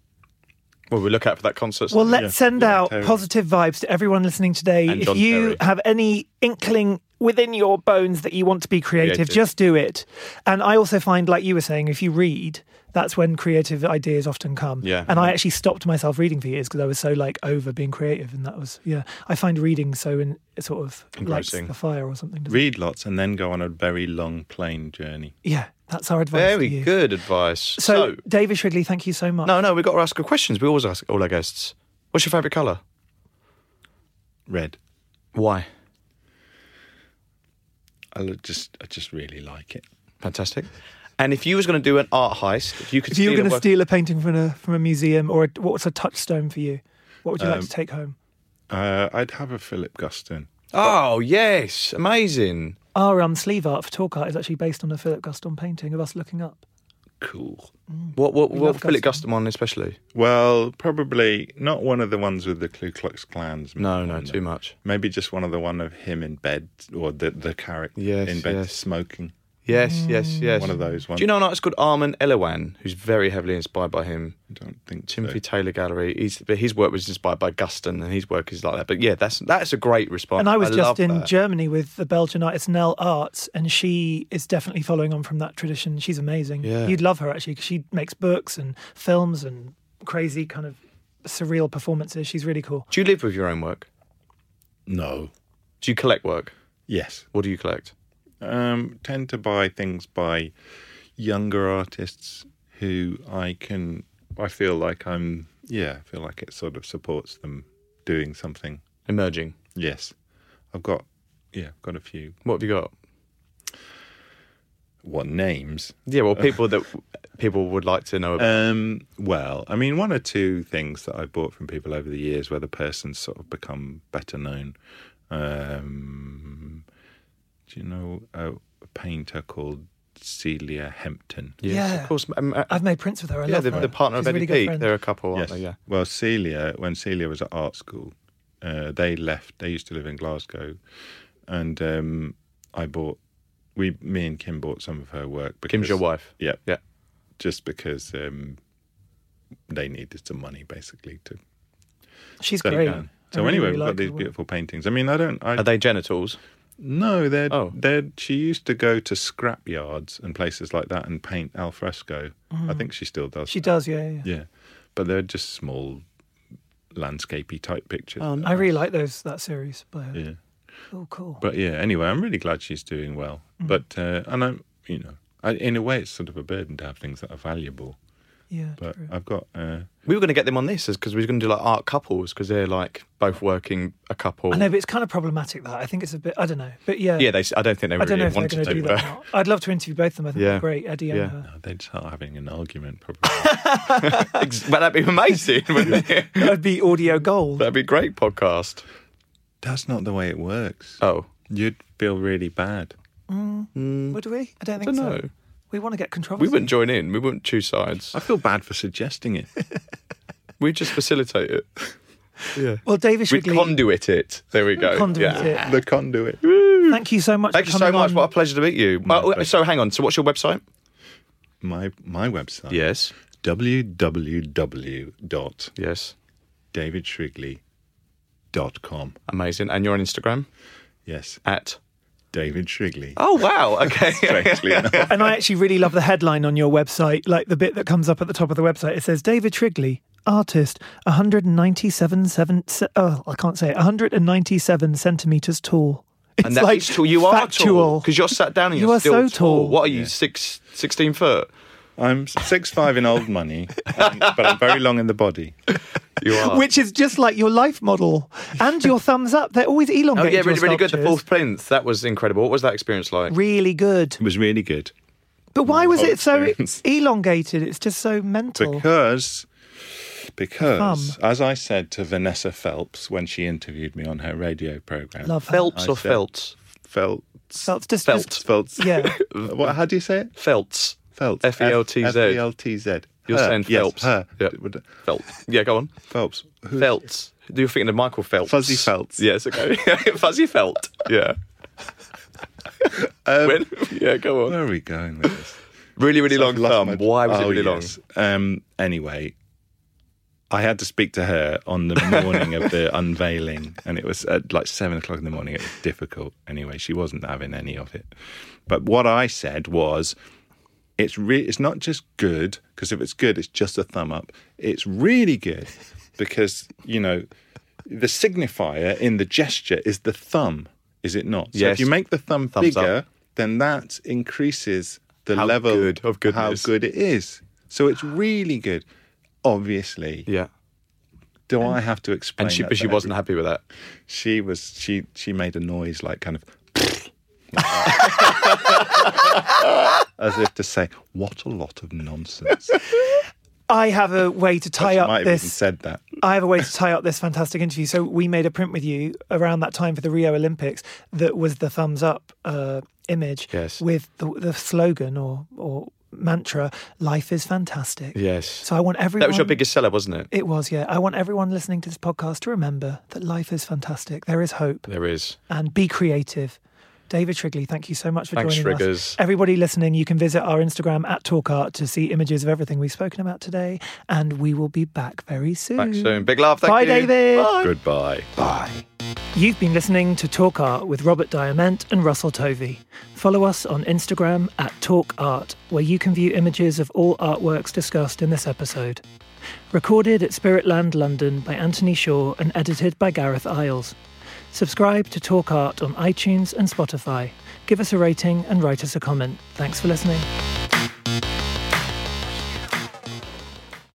Well, we look out for that concert. Well, let's send Yeah, out totally. positive vibes to everyone listening today. And if John you Terry. have any inkling within your bones that you want to be creative, Creative. just do it. And I also find, like you were saying, if you read, that's when creative ideas often come. Yeah. And I actually stopped myself reading for years because I was so like over being creative, and that was yeah. I find reading so in it sort of lights Engrossing. the fire or something. doesn't it? Read lots and then go on a very long plane journey. yeah, that's our advice. to very you. good advice. So, So, David Shridley, thank you so much. no, no, we've got to ask good questions. We always ask all our guests. What's your favourite colour? Red. Why? I lo- just I just really like it. Fantastic. And if you was going to do an art heist, if you could If you were steal going a to work- steal a painting from a from a museum, or a, what's a touchstone for you? What would you like Um, to take home? Uh, I'd have a Philip Guston. Oh yes, amazing. Our um, sleeve art for Talk Art is actually based on a Philip Guston painting of us looking up. Cool. What what We what love Philip Guston. Guston on especially? Well, probably not one of the ones with the Ku Klux Klans. No, no, too much. Maybe just one of the one of him in bed or the the character Yes, in bed yes. smoking. Yes, yes, Mm. yes. One of those ones. Do you know an artist called Armin Elawan, who's very heavily inspired by him? I don't think Timothy Taylor Gallery. He's, but his work was inspired by Guston, and his work is like that. But yeah, that's that's a great response. And I was Oh, love just in that. Germany with the Belgian artist Nell Arts, and she is definitely following on from that tradition. She's amazing. Yeah. You'd love her actually because she makes books and films and crazy kind of surreal performances. She's really cool. Do you live with your own work? No. Do you collect work? Yes. What do you collect? Um, tend to buy things by younger artists who I can. I feel like I'm. Yeah, I feel like it sort of supports them doing something. Emerging. Yes, I've got. Yeah, I've got a few. What have you got? What names? Yeah, well, people that people would like to Uh, know about. Um, well, I mean, one or two things that I bought from people over the years where the person's sort of become better known. Um, do you know a painter called Celia Hempton? Yes, yeah. of course. um, uh, I've made prints with her. I yeah, love the, her. the partner She's of Eddie really good Peak. friend. They're a couple, aren't they? Yeah. Well, Celia, when Celia was at art school, uh, they left. They used to live in Glasgow, and um, I bought. We, me and Kim bought some of her work. Because, Kim's your wife. Yeah, Yeah. just because um, they needed some money basically to She's so, great. yeah. I So really, anyway, really we've like got these her work. beautiful paintings. I mean, I don't. I, Are they genitals? no, they're Oh. they're. She used to go to scrap yards and places like that and paint al fresco. I think she still does. Uh-huh. She that. does, yeah, yeah. yeah. Yeah, but they're just small, landscapey type pictures. Oh, I really like those that series by her. Yeah, Oh, cool. but yeah. Anyway, I'm really glad she's doing well. But uh, and I'm, you know, I, in a way, it's sort of a burden to have things that are valuable. yeah, But true. I've got. Uh, We were going to get them on this because we were going to do like art couples because they're like both working a couple. I know, but it's kind of problematic that I think it's a bit. I don't know, but yeah, Yeah, they. s- I don't think they I don't really know if they're wanted going to do that. Or but not. I'd love to interview both of them. I think Yeah. they're great, Eddie Yeah. and uh, her. no, they'd start having an argument probably. Well, that'd be amazing, wouldn't it? That'd be audio gold. That'd be a great podcast. That's not the way it works. Oh, You'd feel really bad. Would we? I don't think Dunno. so. We want to get controversy. we wouldn't join in. We wouldn't choose sides. I feel bad for suggesting it. We'd just facilitate it. Yeah. Well, David We'd Shigley, conduit it. There we go. Conduit yeah. it. the conduit. thank you so much. Thank for you so coming much. on. What a pleasure to meet you. My Oh, oh, pleasure. so, hang on. So, what's your website? My my website. Yes. www.davidshigley.com. Yes. Amazing. And you're on Instagram Yes, at. David Shrigley. Oh, wow. Okay. Strangely enough. And I actually really love the headline on your website, like the bit that comes up at the top of the website. It says David Trigley, artist, 197 seven, se- oh, I can't say it, 197 centimeters tall. It's and that's like tall. You are factual. Because you're sat down and You you're are still so tall. What are you, six, 16 foot? I'm six five in old money, um, but I'm very long in the body. You are. Which is just like your life model and your thumbs up. They're always Oh, elongated. yeah, really, your really good. The sculptures. fourth plinth. That was incredible. What was that experience like? Really good. It was really good But why was whole it so experience. elongated? It's just so mental. because because as I said to Vanessa Phelps when she interviewed me on her radio program, Love her. Phelps I or said- Felts? Phelps Felt just, Felt. just- Phelps. yeah. What? How do you say it? Felts. Felt. F E L T Z. F E L T Z. You're Her. saying Yes, Phelps. her. Yeah. Would- Phelps. Yeah, go on. Phelps. Who- Felts. You're thinking of Michael Phelps. Fuzzy Felts. Yes, okay. Fuzzy Felt. Yeah. when? Yeah, go on. Where are we going with this? Really, really long I've lost thumb. my- Why was it Oh, really yes. Um, anyway, I had to speak to her on the morning of the unveiling, and it was at like seven o'clock in the morning. It was difficult. Anyway, she wasn't having any of it. But what I said was, it's re- it's not just good because if it's good, it's just a thumb up. It's really good because you know the signifier in the gesture is the thumb, is it not? So Yes. if you make the thumb Thumbs up. bigger, then that increases the How level good of goodness. how good it is. So it's really good. Obviously, long? Yeah. do I have to explain? And she, that but she to wasn't happy with that. every- She was. She she made a noise like kind of. As if to say, what a lot of nonsense. I have a way to tie she up might have even this. said that. I have a way to tie up this fantastic interview. So we made a print with you around that time for the Rio Olympics that was the thumbs up uh, image Yes. with the, the slogan or or mantra "Life is fantastic." Yes. So I want everyone. That was your Um, biggest seller, wasn't it? It was, yeah. I want everyone listening to this podcast to remember that life is fantastic. There is hope, There is. and be creative. David Shrigley, thank you so much for Thanks, joining us. Shriggers. Everybody listening, you can visit our Instagram at TalkArt to see images of everything we've spoken about today. And we will be back very soon. Back soon. Big love. Thank Bye, you. David. Bye. Goodbye. Bye. You've been listening to Talk Art with Robert Diamant and Russell Tovey. Follow us on Instagram at Talk Art, where you can view images of all artworks discussed in this episode. Recorded at Spiritland London by Anthony Shaw and edited by Gareth Isles. Subscribe to Talk Art on iTunes and Spotify. Give us a rating and write us a comment. Thanks for listening.